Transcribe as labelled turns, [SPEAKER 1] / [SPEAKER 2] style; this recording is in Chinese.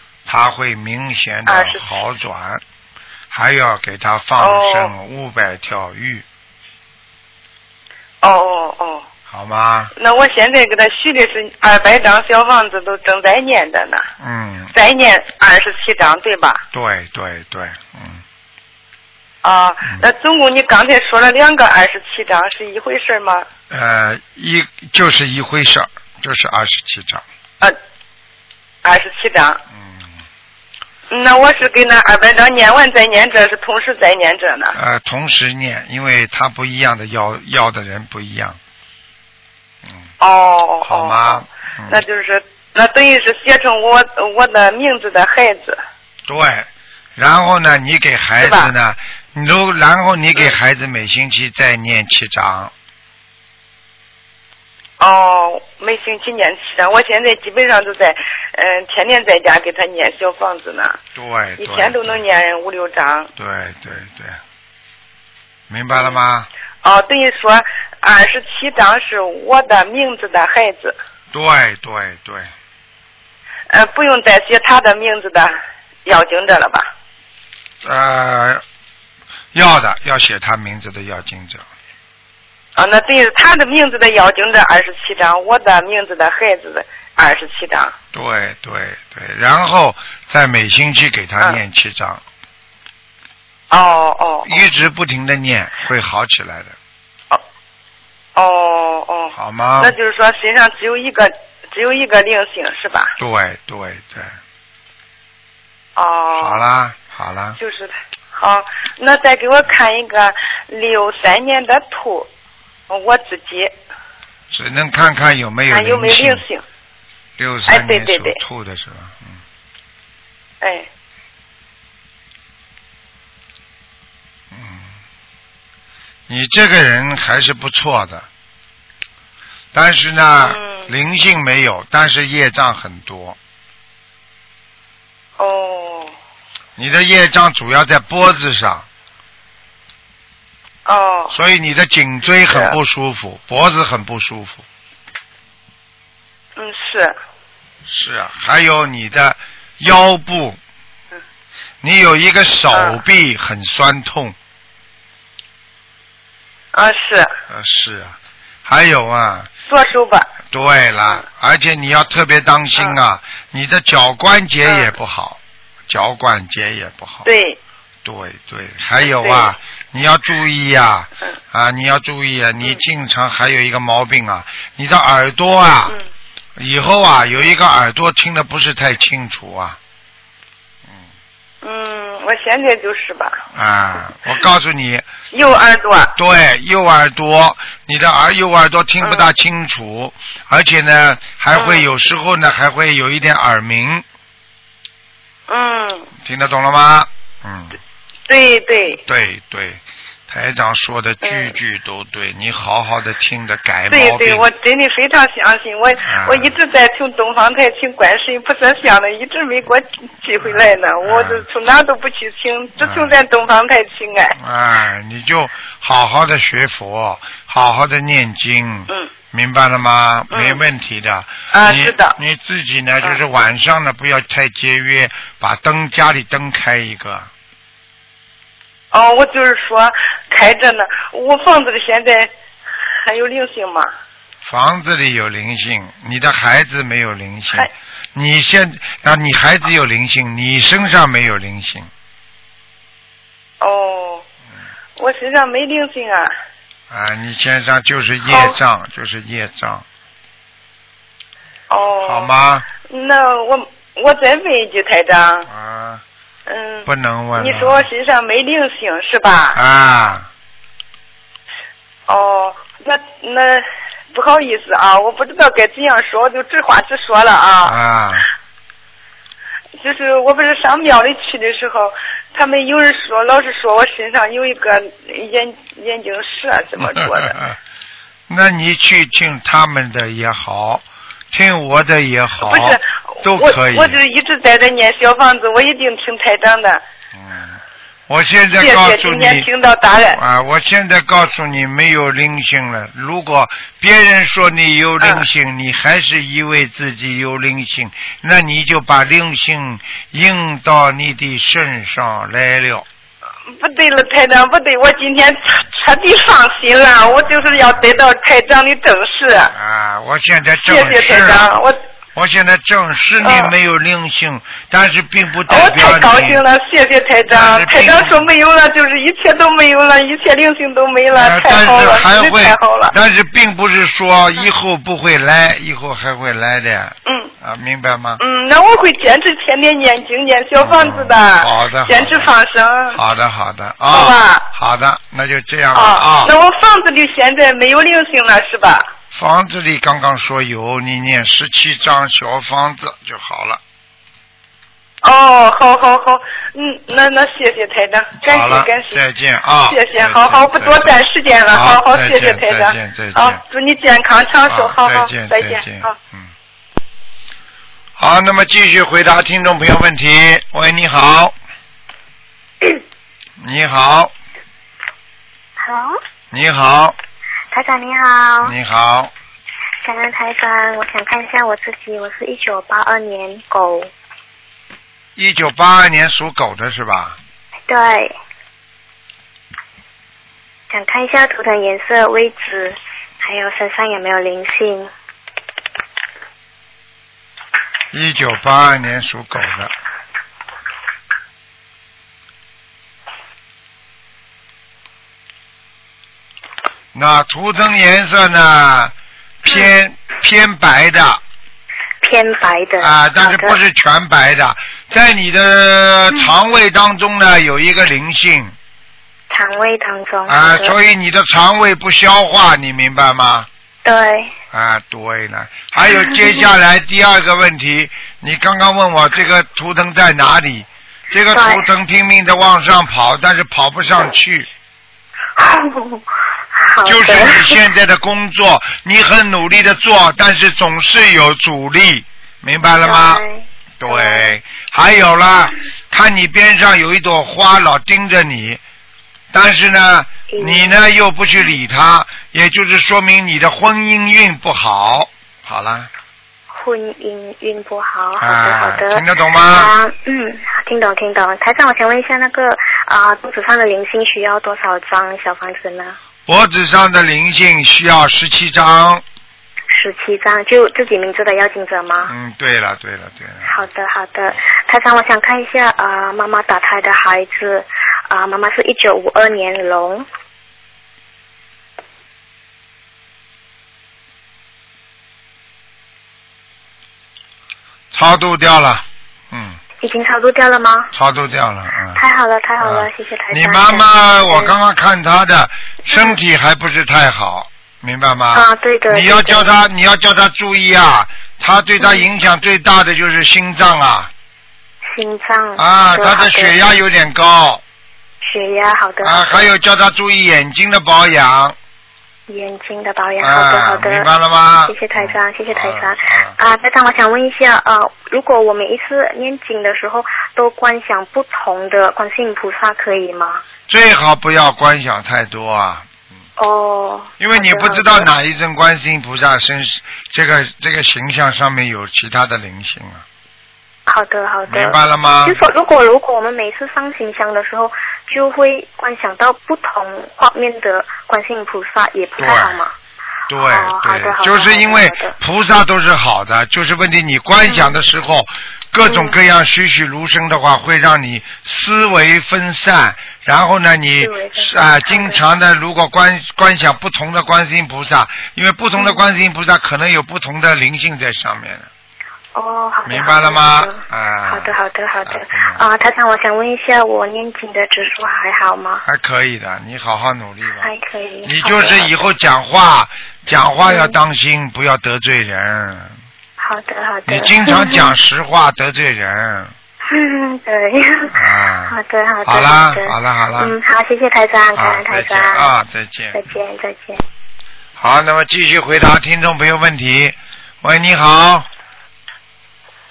[SPEAKER 1] 他会明显的
[SPEAKER 2] 27
[SPEAKER 1] 好转，还要给他放生五百条鱼，
[SPEAKER 2] 哦哦哦，
[SPEAKER 1] 好吗？
[SPEAKER 2] 那我现在给他许的是二百张小房子，都正在念着呢，
[SPEAKER 1] 嗯，
[SPEAKER 2] 再念二十七张，对吧？
[SPEAKER 1] 对对对，嗯。
[SPEAKER 2] 啊
[SPEAKER 1] 嗯，
[SPEAKER 2] 那总共你刚才说了两个二十七张，是一回事吗？
[SPEAKER 1] 呃，一就是一回事儿，就是二十七章。
[SPEAKER 2] 呃，二十七张，
[SPEAKER 1] 嗯，
[SPEAKER 2] 那我是给那二百张念完再念这，是同时再念这呢。
[SPEAKER 1] 呃，同时念，因为他不一样的要要的人不一样，嗯
[SPEAKER 2] 哦哦哦，
[SPEAKER 1] 好吗？嗯、
[SPEAKER 2] 那就是那等于是写成我我的名字的孩子。
[SPEAKER 1] 对。然后呢，你给孩子
[SPEAKER 2] 是
[SPEAKER 1] 呢，你都然后你给孩子每星期再念七章，
[SPEAKER 2] 哦，每星期念七张，我现在基本上都在，嗯、天天在家给他念小房子呢，
[SPEAKER 1] 对，
[SPEAKER 2] 一
[SPEAKER 1] 对
[SPEAKER 2] 天都能。念五六张。
[SPEAKER 1] 对对对，明白了吗？
[SPEAKER 2] 哦，等于说二十七张是我的名字的孩子，
[SPEAKER 1] 对对对，
[SPEAKER 2] 呃，不用再写他的名字的要经者了吧？
[SPEAKER 1] 呃，要的要写他名字的要经者，
[SPEAKER 2] 啊、那等于是他的名字的要经者二十七张，我的名字的孩子的二十七张。
[SPEAKER 1] 对对对，然后在每星期给他
[SPEAKER 2] 嗯
[SPEAKER 1] 念七章，
[SPEAKER 2] 哦哦哦
[SPEAKER 1] 一直不停的念，会好起来的。
[SPEAKER 2] 哦哦哦，
[SPEAKER 1] 好吗？
[SPEAKER 2] 那就是说身上只有一个只有一个灵性是吧？
[SPEAKER 1] 对对对，
[SPEAKER 2] 哦，
[SPEAKER 1] 好啦好啦，
[SPEAKER 2] 就是的好，那再给我看一个六三年的兔，我自己
[SPEAKER 1] 只能看看有没有
[SPEAKER 2] 看有没有灵性，
[SPEAKER 1] 六
[SPEAKER 2] 哎
[SPEAKER 1] 三
[SPEAKER 2] 对
[SPEAKER 1] 年
[SPEAKER 2] 对
[SPEAKER 1] 属
[SPEAKER 2] 对
[SPEAKER 1] 兔的是吧？嗯，
[SPEAKER 2] 哎，
[SPEAKER 1] 嗯你这个人还是不错的，但是呢，
[SPEAKER 2] 嗯
[SPEAKER 1] 灵性没有，但是业障很多。
[SPEAKER 2] 哦
[SPEAKER 1] 你的业障主要在脖子上，
[SPEAKER 2] 哦
[SPEAKER 1] 所以你的颈椎
[SPEAKER 2] 是啊
[SPEAKER 1] 很不舒服，脖子很不舒服。
[SPEAKER 2] 嗯是
[SPEAKER 1] 是啊，还有你的腰部
[SPEAKER 2] 嗯，
[SPEAKER 1] 你有一个手臂很酸痛，
[SPEAKER 2] 啊是
[SPEAKER 1] 呃，是啊，还有啊，
[SPEAKER 2] 左手吧，
[SPEAKER 1] 对啦，而且你要特别当心啊，你的脚关节也不好，脚关节也不好，
[SPEAKER 2] 对
[SPEAKER 1] 对对，还有啊，你要注意呀、
[SPEAKER 2] 嗯
[SPEAKER 1] 啊，你要注意啊，你
[SPEAKER 2] 嗯
[SPEAKER 1] 经常还有一个毛病啊，你的耳朵啊，
[SPEAKER 2] 嗯
[SPEAKER 1] 以后啊有一个耳朵听得不是太清楚啊，
[SPEAKER 2] 嗯，我现在就是吧，
[SPEAKER 1] 啊，我告诉你，
[SPEAKER 2] 右耳朵
[SPEAKER 1] 对，右耳朵，你的耳右耳朵听不大清楚，而且呢，还会
[SPEAKER 2] 嗯
[SPEAKER 1] 有时候呢，还会有一点耳鸣，
[SPEAKER 2] 嗯
[SPEAKER 1] 听得懂了吗？嗯，
[SPEAKER 2] 对对
[SPEAKER 1] 对对，台长说的句
[SPEAKER 2] 嗯
[SPEAKER 1] 句都对，你好好的听着改
[SPEAKER 2] 对
[SPEAKER 1] 哎毛
[SPEAKER 2] 对，
[SPEAKER 1] 病。
[SPEAKER 2] 我真的非常相信我，
[SPEAKER 1] 啊
[SPEAKER 2] 我一直在听东方台听观世音菩萨像的，一直没给我寄回来呢。
[SPEAKER 1] 嗯
[SPEAKER 2] 我就从哪都不去听，只
[SPEAKER 1] 啊
[SPEAKER 2] 听咱东方台听哎。
[SPEAKER 1] 啊，你就好好的学佛，好好的念经，
[SPEAKER 2] 嗯
[SPEAKER 1] 明白了吗？
[SPEAKER 2] 嗯
[SPEAKER 1] 没问题的。
[SPEAKER 2] 啊
[SPEAKER 1] 你
[SPEAKER 2] 是的
[SPEAKER 1] 你自己呢，
[SPEAKER 2] 嗯
[SPEAKER 1] 就是晚上呢，不要太节约，把灯家里灯开一个。
[SPEAKER 2] 哦，我就是说开着呢，我房子里现在还有灵性吗？
[SPEAKER 1] 房子里有灵性，你的孩子没有灵性
[SPEAKER 2] 还。
[SPEAKER 1] 你现啊，你孩子有灵性，你身上没有灵性
[SPEAKER 2] 哦，
[SPEAKER 1] 嗯
[SPEAKER 2] 我身上没灵性啊。
[SPEAKER 1] 啊，你身上就是业
[SPEAKER 2] 好
[SPEAKER 1] 障，就是业障，
[SPEAKER 2] 哦，
[SPEAKER 1] 好？吗？
[SPEAKER 2] 那我我再问一句，台长，
[SPEAKER 1] 啊，
[SPEAKER 2] 嗯，
[SPEAKER 1] 不能问了。
[SPEAKER 2] 你说我身上没灵性是吧？
[SPEAKER 1] 啊，
[SPEAKER 2] 哦，那那不好意思啊，我不知道该怎样说，我就直话直说了啊。
[SPEAKER 1] 啊，
[SPEAKER 2] 就是我不是上庙里去的时候，他们有人说，老是说我身上有一个眼眼镜蛇，怎么 说的？
[SPEAKER 1] 那你去听他们的也好，听我的也好，
[SPEAKER 2] 不是，
[SPEAKER 1] 哦都
[SPEAKER 2] 我
[SPEAKER 1] 可以。
[SPEAKER 2] 我就是一直在这念小房子，我一定听台长的。
[SPEAKER 1] 嗯，我现在
[SPEAKER 2] 谢
[SPEAKER 1] 告
[SPEAKER 2] 谢，
[SPEAKER 1] 诉
[SPEAKER 2] 今
[SPEAKER 1] 你，
[SPEAKER 2] 天听到答案。
[SPEAKER 1] 啊，我现在告诉你没有灵性了。如果别人说你有灵性，
[SPEAKER 2] 嗯
[SPEAKER 1] 你还是以为自己有灵性，那你就把灵性应到你的身上来了。
[SPEAKER 2] 不对了，台长，不对，我今天彻彻底放心了，我就是要得到台长的证实。
[SPEAKER 1] 啊，我现在
[SPEAKER 2] 谢
[SPEAKER 1] 正
[SPEAKER 2] 谢
[SPEAKER 1] 式
[SPEAKER 2] 台
[SPEAKER 1] 了，
[SPEAKER 2] 长，我
[SPEAKER 1] 我现在正式你
[SPEAKER 2] 嗯
[SPEAKER 1] 没有灵性，但是并不
[SPEAKER 2] 我
[SPEAKER 1] 代表你。
[SPEAKER 2] 哦太高兴了，谢谢台
[SPEAKER 1] 但
[SPEAKER 2] 长
[SPEAKER 1] 是。
[SPEAKER 2] 台
[SPEAKER 1] 并
[SPEAKER 2] 长说没有了，就是一切都没有了，一切灵性都没了，
[SPEAKER 1] 呃
[SPEAKER 2] 太
[SPEAKER 1] 但
[SPEAKER 2] 好
[SPEAKER 1] 是
[SPEAKER 2] 了，
[SPEAKER 1] 还
[SPEAKER 2] 真的
[SPEAKER 1] 会
[SPEAKER 2] 太好了，。
[SPEAKER 1] 但是并不是说以后不会来，以后还会来的
[SPEAKER 2] 嗯
[SPEAKER 1] 啊，明白吗？
[SPEAKER 2] 嗯，那我会坚持天天念经、念小房子的，
[SPEAKER 1] 嗯好的好的
[SPEAKER 2] 坚持放 生。
[SPEAKER 1] 好的，好的啊，
[SPEAKER 2] 好吧
[SPEAKER 1] 好的，那就这样了
[SPEAKER 2] 啊
[SPEAKER 1] 啊，。
[SPEAKER 2] 那我房子里现在没有灵性了，是吧？
[SPEAKER 1] 房子里刚刚说有，你念十七张小房子就好了。
[SPEAKER 2] 哦，好好好，嗯，那那谢谢台长，感
[SPEAKER 1] 好
[SPEAKER 2] 谢
[SPEAKER 1] 了
[SPEAKER 2] 感，谢。
[SPEAKER 1] 再见啊！
[SPEAKER 2] 谢谢，
[SPEAKER 1] 再见
[SPEAKER 2] 好好不多
[SPEAKER 1] 再见
[SPEAKER 2] 占时间了，
[SPEAKER 1] 好
[SPEAKER 2] 好好
[SPEAKER 1] 再
[SPEAKER 2] 谢谢
[SPEAKER 1] 见
[SPEAKER 2] 台长
[SPEAKER 1] 再见再见，
[SPEAKER 2] 好，祝你健康长寿，
[SPEAKER 1] 啊
[SPEAKER 2] 好好
[SPEAKER 1] 再见，
[SPEAKER 2] 再
[SPEAKER 1] 见
[SPEAKER 2] 见，好。，
[SPEAKER 1] 嗯。好，那么继续回答听众朋友问题。喂，你 好。你好，
[SPEAKER 3] 好，
[SPEAKER 1] 你好，
[SPEAKER 3] 台长你好，
[SPEAKER 1] 你好，
[SPEAKER 3] 感恩台长，我想看一下我自己，我是一九八二年狗，
[SPEAKER 1] 一九八二年属狗的是吧？
[SPEAKER 3] 对，想看一下图腾颜色、位置，还有身上有没有灵性。
[SPEAKER 1] 一九八二年属狗的。那图腾颜色呢
[SPEAKER 3] 嗯
[SPEAKER 1] 偏偏白的
[SPEAKER 3] 偏白的。
[SPEAKER 1] 啊，但是
[SPEAKER 3] 好的
[SPEAKER 1] 不是全白的，在你的
[SPEAKER 3] 嗯
[SPEAKER 1] 肠胃当中呢有一个灵性
[SPEAKER 3] 肠胃当中。
[SPEAKER 1] 啊
[SPEAKER 3] 好，的
[SPEAKER 1] 所以你的肠胃不消化，你明白吗？
[SPEAKER 3] 对，
[SPEAKER 1] 啊，对了，还有接下来第二个问题，你刚刚问我这个图腾在哪里？这个图腾拼命的往上跑，但是跑不上去，
[SPEAKER 3] 好的。
[SPEAKER 1] 就是你现在的工作，你很努力的做，但是总是有阻力，明白了吗？
[SPEAKER 3] 对
[SPEAKER 1] 对，还有啦，看你边上有一朵花老盯着你，但是呢，
[SPEAKER 3] 嗯
[SPEAKER 1] 你呢又不去理它，也就是说明你的婚姻运不好。好啦，
[SPEAKER 3] 婚姻运不好，好的
[SPEAKER 1] 啊
[SPEAKER 3] 好的，
[SPEAKER 1] 听得懂吗
[SPEAKER 3] 啊，嗯，听懂听懂。台长，我想问一下，那个啊，肚子上的灵性需要多少张小房子呢？
[SPEAKER 1] 脖子上的灵性需要十七张。
[SPEAKER 3] 十七张，就自己名字的要经者吗？
[SPEAKER 1] 嗯，对了，对了，对了。
[SPEAKER 3] 好的，好的。台长，我想看一下啊、妈妈打胎的孩子啊、妈妈是一九五二年龙，
[SPEAKER 1] 超度掉了，嗯，
[SPEAKER 3] 已经超度掉了吗？
[SPEAKER 1] 超度掉了，嗯。
[SPEAKER 3] 太好了，太好了，
[SPEAKER 1] 啊
[SPEAKER 3] 谢谢台长。
[SPEAKER 1] 你妈妈，
[SPEAKER 3] 嗯
[SPEAKER 1] 我刚刚看她的身体还不是太好，明白吗？
[SPEAKER 3] 啊，对的。
[SPEAKER 1] 你要
[SPEAKER 3] 对
[SPEAKER 1] 叫
[SPEAKER 3] 的
[SPEAKER 1] 她，你要叫她注意啊，她对她影响最大的就是心脏啊，
[SPEAKER 3] 心脏
[SPEAKER 1] 啊，
[SPEAKER 3] 好
[SPEAKER 1] 她的血压有点高
[SPEAKER 3] 血压好的
[SPEAKER 1] 啊，
[SPEAKER 3] 好的
[SPEAKER 1] 还有叫她注意眼睛的保养，
[SPEAKER 3] 眼睛的保养，好的好
[SPEAKER 1] 啊，
[SPEAKER 3] 的，
[SPEAKER 1] 明白了吗？
[SPEAKER 3] 谢谢台长，谢谢台长。
[SPEAKER 1] 嗯好了
[SPEAKER 3] 啊，台长，我想问一下，呃，如果我每一次念经的时候都观想不同的观世音菩萨，可以吗？
[SPEAKER 1] 最好不要观想太多啊，
[SPEAKER 3] 哦，
[SPEAKER 1] 因为你
[SPEAKER 3] 好的
[SPEAKER 1] 不知道。
[SPEAKER 3] 好的
[SPEAKER 1] 哪一尊观世音菩萨身这个这个形象上面有其他的灵性啊，
[SPEAKER 3] 好的，好的。
[SPEAKER 1] 明白了吗
[SPEAKER 3] 就？说如果如果我们每次上行香的时候，就会观想到不同画面的观世音菩萨，也不太好嘛。
[SPEAKER 1] 对
[SPEAKER 3] 哦好的好
[SPEAKER 1] 对，就
[SPEAKER 3] 的
[SPEAKER 1] 是因为
[SPEAKER 3] 好的好的
[SPEAKER 1] 菩萨都是好的，就是问题你观想的时候，
[SPEAKER 3] 嗯
[SPEAKER 1] 各种各样栩栩如生的话，会让你思维分散。然后呢，你
[SPEAKER 3] 思维分散
[SPEAKER 1] 啊、
[SPEAKER 3] 好的
[SPEAKER 1] 经常的如果观观想不同的观世音菩萨，因为不同
[SPEAKER 3] 嗯
[SPEAKER 1] 的观世音菩萨可能有不同的灵性在上面的。
[SPEAKER 3] 哦，好的，
[SPEAKER 1] 明白了吗
[SPEAKER 3] 好的
[SPEAKER 1] 啊
[SPEAKER 3] 好的，好的，好的。
[SPEAKER 1] 嗯
[SPEAKER 3] 啊，台长，我想问一下，我念经的指数还好吗？
[SPEAKER 1] 还可以的，你好好努力吧。
[SPEAKER 3] 还可以。
[SPEAKER 1] 你
[SPEAKER 3] 好
[SPEAKER 1] 就
[SPEAKER 3] 的
[SPEAKER 1] 是以后讲话，讲话要当心，不要得罪人。
[SPEAKER 3] 好的好的。
[SPEAKER 1] 你经常 讲实话，得罪人。
[SPEAKER 3] 嗯。对。
[SPEAKER 1] 啊
[SPEAKER 3] 好的好的。
[SPEAKER 1] 好啦
[SPEAKER 3] 的，
[SPEAKER 1] 好啦，好啦。
[SPEAKER 3] 嗯，好，谢谢台长，感
[SPEAKER 1] 啊
[SPEAKER 3] 恩，台
[SPEAKER 1] 再见
[SPEAKER 3] 长。
[SPEAKER 1] 啊，再
[SPEAKER 3] 再
[SPEAKER 1] 见。
[SPEAKER 3] 见再见。
[SPEAKER 1] 好，那么继续回答听众朋友问题。喂，你好。